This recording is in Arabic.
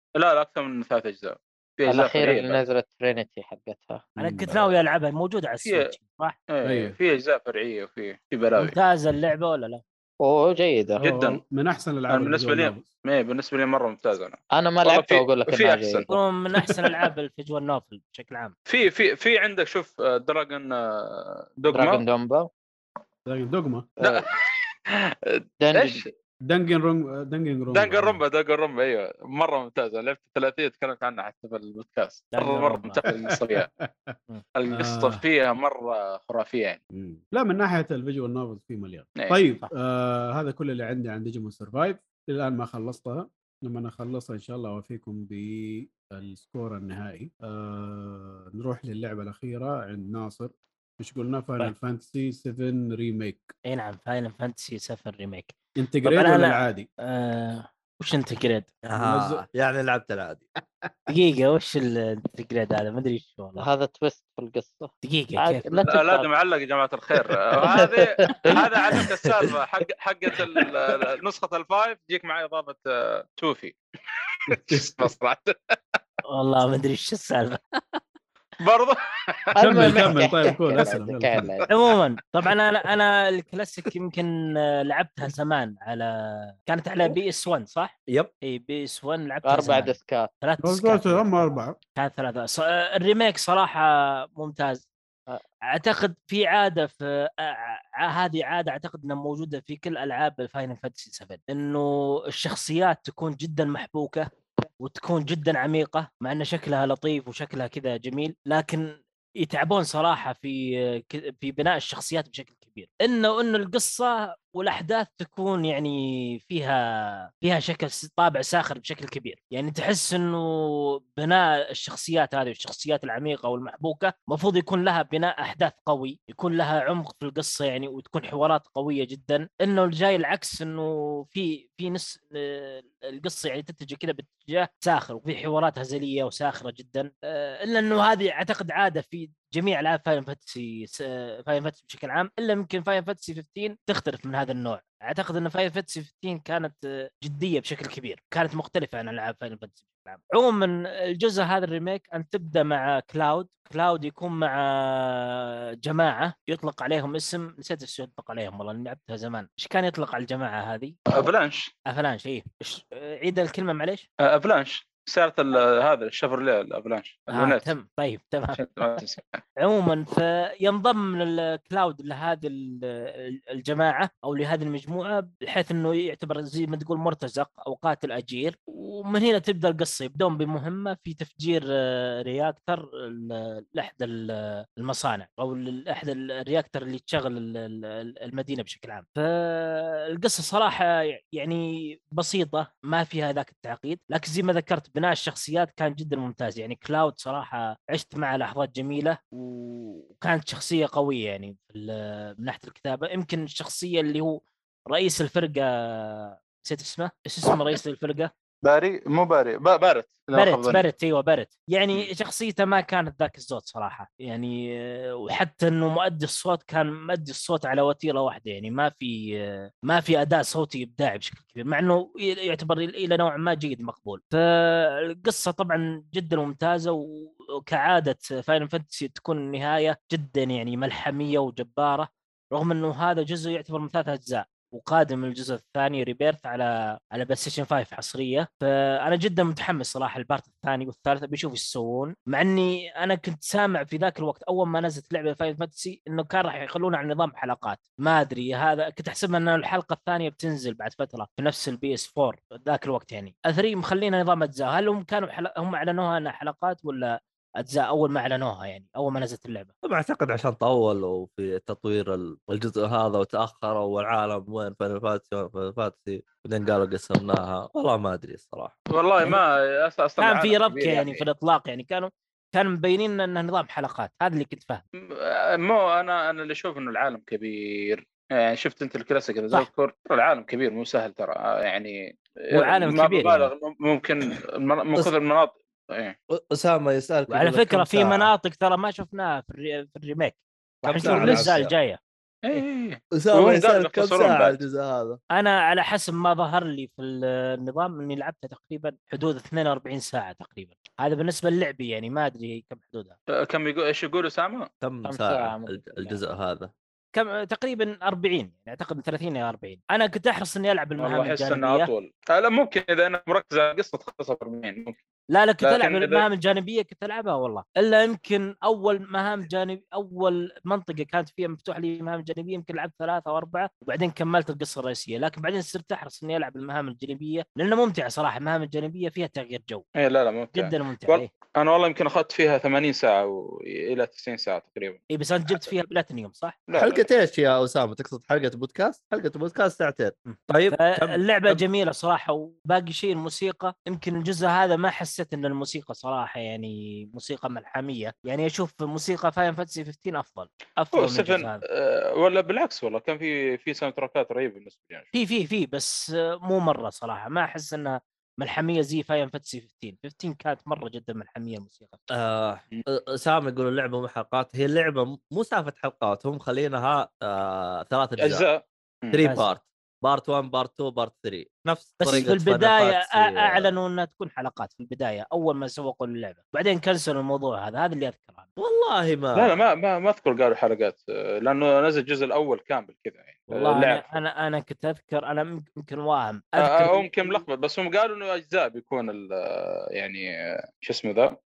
لا لا اكثر من ثلاث اجزاء في اجزاء الاخيره اللي فرعيه نزلت ترينيتي حقتها انا كنت ناوي العبها موجوده على في- السويتش صح؟ إيه، أيوة. في اجزاء فرعيه وفي في بلاوي ممتازه اللعبه ولا لا؟ اوه جيده جداً. هو من احسن الالعاب أنا بالنسبة الفيجوال لي- نوفل. ما هي بالنسبه لي مره ممتاز انا انا ما والله لعبتها في- واقول لك في انها أحسن. جيده يكون من احسن العاب الفيجوال نوفل بشكل عام في في في عندك شوف آه، دراجون دراجون دوغما دومبا دراجون دوغما لا. دنج- ايش؟ دنجن رونج دنجن رونج دانجر رومبا دانجر رومبا ايوه مره ممتازه لعبت الثلاثيه تكلمت عنها حتى في البودكاست مره مره دانجنرومبا. ممتازه القصه فيها آه. القصه فيها مره خرافيه يعني مم. لا من ناحيه الفيجوال نوفلز في مليان إيه. طيب آه هذا كل اللي عندي عن ديجيمون سرفايف الان ما خلصتها لما انا اخلصها ان شاء الله اوافيكم بالسكور النهائي آه نروح للعبه الاخيره عند ناصر مش قلنا فاينل طيب. فانتسي 7 ريميك اي نعم فاينل فانتسي 7 ريميك انتجريت طيب، أنا- ولا أنا- العادي؟ آه، وش انت جريد؟ آه. يعني لعبت العادي دقيقة وش الانتر جريد هذا ما ادري ايش والله هذا تويست في القصه دقيقة آه، عاد كيف لا لا لا تقطع. ده معلق يا جماعه الخير آه، هذه هذا عادة السالفه حق حقت ال- ال- نسخه الفايف تجيك مع اضافه آه، توفي شو اسمه صراحه والله ما ادري ايش السالفة برضه المهم كمل، كمل، احكي- طيب، احكي كمل، عن أسلم، عندك، يلا، عن كمل. عندك. عموما طبعا انا انا الكلاسيك يمكن آه، لعبتها زمان على كانت على بي اس 1 صح؟ يب. اي بي اس 1 لعبتها اربع زمان دسكات ثلاث بالضبط، ديسكات. هم اربعه كان ثلاثة ص- الريميك صراحة ممتاز أ- اعتقد في عاده في آ- آ- هذه عاده اعتقد انها موجوده في كل العاب الفاينل فانتسي 7 انه الشخصيات تكون جدا محبوكه وتكون جدا عميقه مع ان شكلها لطيف وشكلها كذا جميل لكن يتعبون صراحه في ك- في بناء الشخصيات بشكل كبير انه انه القصه والاحداث تكون يعني فيها فيها شكل س- طابع ساخر بشكل كبير يعني تحس انه بناء الشخصيات هذه والشخصيات العميقه والمحبوكه المفروض يكون لها بناء احداث قوي يكون لها عمق في القصه يعني وتكون حوارات قويه جدا انه الجاي العكس انه في في نس آه، القصه يعني تتجه كذا باتجاه ساخر وفي حوارات هزليه وساخره جدا آه، الا انه هذه اعتقد عاده في جميع العاب فاين فانتسي فاين فانتسي بشكل عام الا يمكن فاين فانتسي 15 تختلف من هذا النوع اعتقد ان فاين فانتسي 15 كانت آه، جديه بشكل كبير كانت مختلفه عن العاب فاين فانتسي بشكل عام عموما الجزء هذا الريميك ان تبدا مع كلاود كلاود يكون مع جماعه يطلق عليهم اسم نسيت ايش يطلق عليهم والله أنا لعبتها زمان ايش كان يطلق على الجماعه هذه آه. افلانش افلانش اي إيش- آه، عيد الكلمه معليش آه، افلانش سياره ال- هذا الشفرليه الافلانش آه البنات. تم طيب تمام عشان ما تنسى. عموما فينضم الكلاود لهذه ال- الجماعه او لهذه المجموعه بحيث انه يعتبر زي ما تقول مرتزق او قاتل اجير ومن هنا تبدا القصه يبدون بمهمه في تفجير آه، رياكتر ال- لاحدى ال- المصانع او ل- لاحدى ال- الرياكتر اللي تشغل ال- ال- المدينه بشكل عام فالقصه صراحه يعني بسيطه ما فيها ذاك التعقيد لكن زي ما ذكرت بناء الشخصيات كان جدا ممتاز يعني كلاود صراحه عشت معه لحظات جميله وكانت شخصيه قويه يعني في ال- من ناحيه الكتابه يمكن الشخصيه اللي هو رئيس الفرقه نسيت اسمه ايش اسمه رئيس الفرقه باري مو باري با- بارت لا ما خاب برت ظني. برت ايوه برت يعني شخصيته ما كانت ذاك الزود صراحه يعني آه، وحتى انه مؤدي الصوت كان مؤدي الصوت على وتيره واحده يعني ما في آه، ما في اداء صوتي ابداعي بشكل كبير مع انه ي- يعتبر الى إلى نوع ما جيد مقبول فالقصه طبعا جدا ممتازه و- وكعاده فاينل فانتسي تكون النهايه جدا يعني ملحميه وجباره رغم انه هذا جزء يعتبر من ثلاث اجزاء وقادم الجزء الثاني ريبيرث على على بلاي ستيشن 5 حصريه فانا جدا متحمس صراحه البارت الثاني والثالث بشوف ايش يسوون مع اني انا كنت سامع في ذاك الوقت اول ما نزلت لعبه فاينل فانتسي انه كان راح يخلونه على نظام حلقات ما ادري هذا كنت احسب ان الحلقه الثانيه بتنزل بعد فتره في نفس البي اس 4 ذاك الوقت يعني اثري مخلينا نظام اجزاء هل هم كانوا حل... هم اعلنوها انها حلقات ولا اجزاء اول ما اعلنوها يعني اول ما نزلت اللعبه طبعا اعتقد عشان طولوا في تطوير ال- الجزء هذا وتاخروا والعالم وين فاينل فانتسي وين فاينل فانتسي بعدين قالوا قسمناها والله ما ادري الصراحه والله ما أس- اصلا كان في عالم ربكه كبير يعني في الاطلاق يعني كانوا كانوا مبينين انه نظام حلقات هذا اللي كنت فاهم م- مو انا انا اللي اشوف انه العالم كبير يعني شفت انت الكلاسيك اذا صح. تذكر ترى العالم كبير مو سهل ترى آه، يعني هو عالم ما كبير يعني. ببالغ مم- ممكن المنا- من بس- كثر المناطق إيه. أ- اسامه يسالك وعلى يقول لك فكره كم في ساعة؟ مناطق ترى ما شفناها في, الري... في الريميك كم راح ساعة نشوف الاجزاء الأشياء؟ الجايه إيه. وهم اسامه قالوا يسالك كم بيخسرون ساعه بعد. الجزء هذا انا على حسب ما ظهر لي في ال- النظام اني لعبتها تقريبا حدود 42 ساعه تقريبا هذا بالنسبه للعبي يعني ما ادري كم حدودها آه، كم يقول ايش يقول اسامه؟ كم ساعة ساعه ممكن يعني؟ الج- تلعب. الجزء هذا كم تقريبا 40 يعني اعتقد من 30 الى 40 انا كنت احرص اني العب المهام والله احس انه الجانبيه اطول آه، لا ممكن اذا انا مركز على القصه تخلصها في 40 ممكن لا لا كنت لكن العب إذا- المهام الجانبيه كنت العبها والله الا يمكن اول مهام جانب اول منطقه كانت فيها مفتوح لي مهام جانبيه يمكن لعبت ثلاثه او اربعه وبعدين كملت القصه الرئيسيه لكن بعدين صرت احرص اني العب المهام الجانبيه لانها ممتعه صراحه المهام الجانبيه فيها تغيير جو إيه. اي إيه، لا لا ممتع جدا ممتعه اي انا والله يمكن اخذت فيها 80 ساعه و... الى 90 ساعه تقريبا إيه بس انت جبت فيها بلاتينيوم صح؟ لا، حلقه ايش يا اسامه تقصد حلقه بودكاست حلقه بودكاست ساعتين مم. طيب كم اللعبة كم- جميلة صراحة وباقي شيء الموسيقى يمكن الجزء هذا ما حسيت ان الموسيقى صراحة يعني موسيقى ملحمية يعني اشوف موسيقى فاين فانتسي 15 افضل افضل هو من الجزء سفن هذا آه، ولا بالعكس والله كان في في ساوند تراكات رهيبه بالنسبه لي يعني. في في في بس مو مرة صراحة ما احس انها ملحمية زي فاين فانتسي 15 15 كانت مرة جدا ملحمية الموسيقى آه اسامه يقول اللعبه مو حلقات هي اللعبه مو سالفه حلقات هم خلينها آه ثلاث اجزاء اجزاء 3 بس. بارت بارت 1 بارت 2 بارت 3 نفس بس طريقة في Final البداية Fantasy. آه. أ- اعلنوا انها تكون حلقات في البداية اول ما سوقوا اللعبة بعدين كنسلوا الموضوع هذا هذا اللي اذكره والله ما لا لا ما ما, ما اذكر قالوا حلقات آه، لانه نزل الجزء الاول كامل كذا يعني والله اللعب. انا انا, أنا كنت اذكر انا ممكن- يمكن واهم آه، آه، اذكر هو يمكن ملخبط بس هم قالوا انه اجزاء بيكون ال- آه، يعني آه، شو اسمه ذا